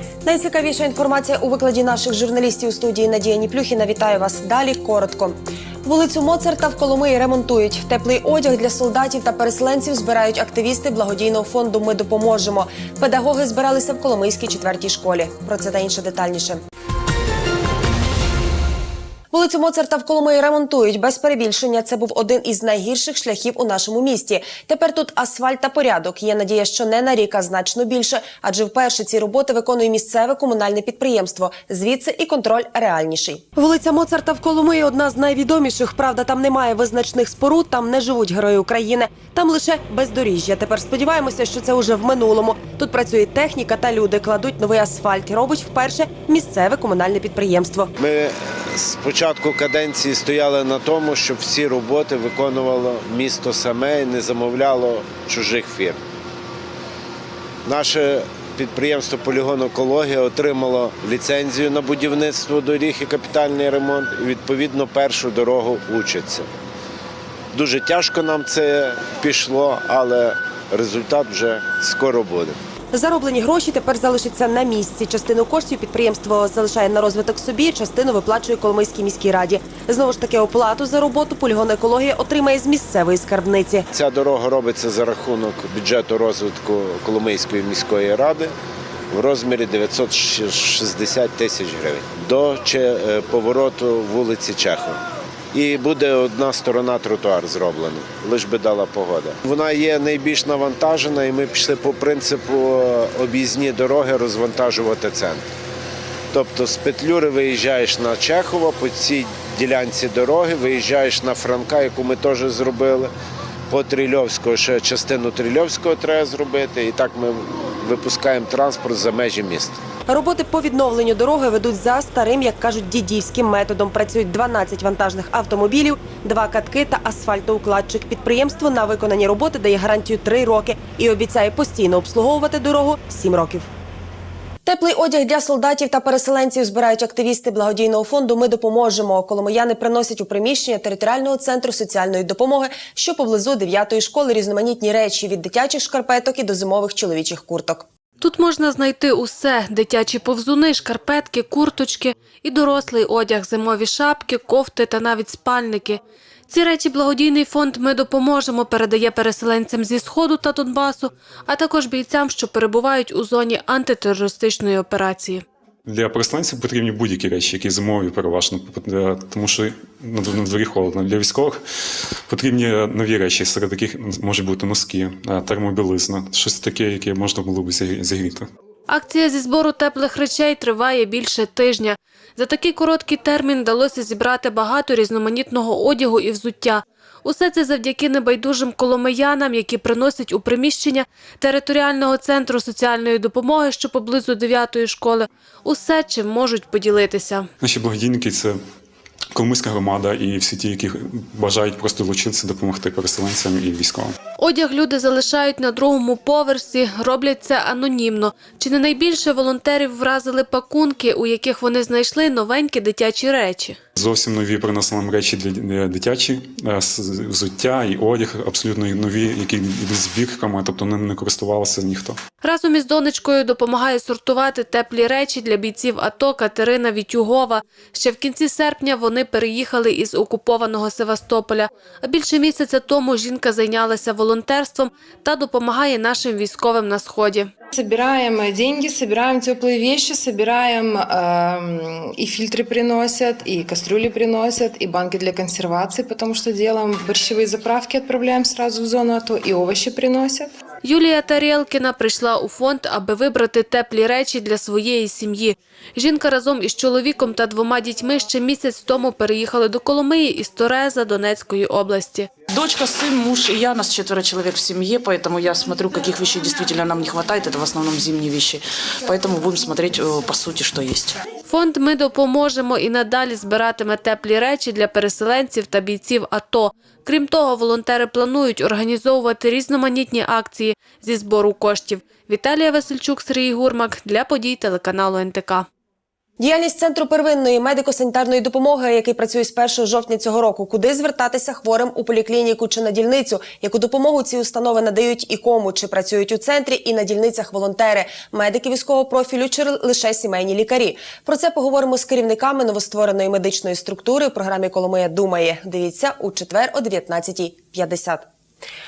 Найцікавіша інформація у викладі наших журналістів у студії Надія Ніплюхіна. Вітаю вас далі. Коротко. Вулицю Моцарта в Коломиї ремонтують. Теплий одяг для солдатів та переселенців збирають активісти благодійного фонду Ми допоможемо. Педагоги збиралися в Коломийській четвертій школі. Про це та інше детальніше. Вулицю Моцарта в Коломиї ремонтують без перебільшення. Це був один із найгірших шляхів у нашому місті. Тепер тут асфальт та порядок. Є надія, що не на рік, а значно більше, адже вперше ці роботи виконує місцеве комунальне підприємство. Звідси і контроль реальніший. Вулиця Моцарта в Коломиї одна з найвідоміших. Правда, там немає визначних споруд, там не живуть герої України. Там лише бездоріжжя. Тепер сподіваємося, що це уже в минулому. Тут працює техніка та люди кладуть новий асфальт. Робить вперше місцеве комунальне підприємство. Ми з початку каденції стояли на тому, щоб всі роботи виконувало місто саме і не замовляло чужих фірм. Наше підприємство Полігон Екологія отримало ліцензію на будівництво доріг і капітальний ремонт. І відповідно першу дорогу учаться. Дуже тяжко нам це пішло, але результат вже скоро буде. Зароблені гроші тепер залишаться на місці. Частину коштів підприємство залишає на розвиток собі, частину виплачує Коломийській міській раді. Знову ж таки, оплату за роботу полігон екології отримає з місцевої скарбниці. Ця дорога робиться за рахунок бюджету розвитку Коломийської міської ради в розмірі 960 тисяч гривень до чи- е, повороту вулиці Чехова. І буде одна сторона тротуар зроблена, лиш би дала погода. Вона є найбільш навантажена, і ми пішли по принципу е, об'їзні дороги розвантажувати центр. Тобто з Петлюри виїжджаєш на Чехова, по цій ділянці дороги виїжджаєш на Франка, яку ми теж зробили. По Трильовського ще частину Трильовського треба зробити. І так ми випускаємо транспорт за межі міста. Роботи по відновленню дороги ведуть за старим, як кажуть, дідівським методом. Працюють 12 вантажних автомобілів, два катки та асфальтоукладчик. Підприємство на виконані роботи дає гарантію 3 роки і обіцяє постійно обслуговувати дорогу 7 років. Теплий одяг для солдатів та переселенців збирають активісти благодійного фонду. Ми допоможемо. Коломияни приносять у приміщення територіального центру соціальної допомоги, що поблизу 9-ї школи різноманітні речі від дитячих шкарпеток і до зимових чоловічих курток. Тут можна знайти усе: дитячі повзуни, шкарпетки, курточки і дорослий одяг, зимові шапки, кофти та навіть спальники. Ці речі благодійний фонд Ми допоможемо передає переселенцям зі сходу та Донбасу, а також бійцям, що перебувають у зоні антитерористичної операції. Для переселенців потрібні будь-які речі, які зимові переважно, е, тому що на дворі холодно. Для військових потрібні нові речі, серед яких можуть бути носки, е, термобілизна, щось таке, яке можна було б зігрі- зігріти. Акція зі збору теплих речей триває більше тижня. За такий короткий термін вдалося зібрати багато різноманітного одягу і взуття. Усе це завдяки небайдужим коломиянам, які приносять у приміщення територіального центру соціальної допомоги, що поблизу 9-ї школи, усе, чим можуть поділитися. Наші благодійники це Коломийська громада і всі ті, які бажають просто долучитися, допомогти переселенцям і військовим. Одяг люди залишають на другому поверсі, роблять це анонімно. Чи не найбільше волонтерів вразили пакунки, у яких вони знайшли новенькі дитячі речі? Зовсім нові принесли нам речі для е, дитячі, е, взуття і одяг, абсолютно нові, які йдуть з бірками, тобто ним не користувалися ніхто. Разом із донечкою допомагає сортувати теплі речі для бійців АТО Катерина Вітюгова. Ще в кінці серпня вони переїхали із окупованого Севастополя. А більше місяця тому жінка зайнялася волонтерством волонтерством та допомагає нашим військовим на сході. Собираем э, деньги, собираем теплые вещи, собираем э, и фильтры приносят, и кастрюли приносят, банки для консервації, тому що делаем борщевые заправки, отправляем сразу в зону АТО, і овочі приносять. Юлія Тарєлкіна прийшла у фонд, аби вибрати теплі речі для своєї сім'ї. Жінка разом із чоловіком та двома дітьми ще місяць тому переїхали до Коломиї із Тореза Донецької області. Дочка, син, муж і я, нас четверо чоловік в сім'ї, поэтому я смотрю, яких вещей дійсно нам не хватает. Это в основному зимние вещи. Поэтому будем смотреть э, по суті, что есть. Фонд Ми допоможемо і надалі збиратиме теплі речі для переселенців та бійців АТО. Крім того, волонтери планують організовувати різноманітні акції зі збору коштів. Віталія Васильчук, Сергій Гурмак для подій телеканалу НТК. Діяльність центру первинної медико-санітарної допомоги, який працює з 1 жовтня цього року, куди звертатися хворим у поліклініку чи на дільницю, яку допомогу ці установи надають і кому, чи працюють у центрі і на дільницях волонтери, медики військового профілю чи лише сімейні лікарі. Про це поговоримо з керівниками новоствореної медичної структури в програмі Коломия думає. Дивіться у четвер о 19.50.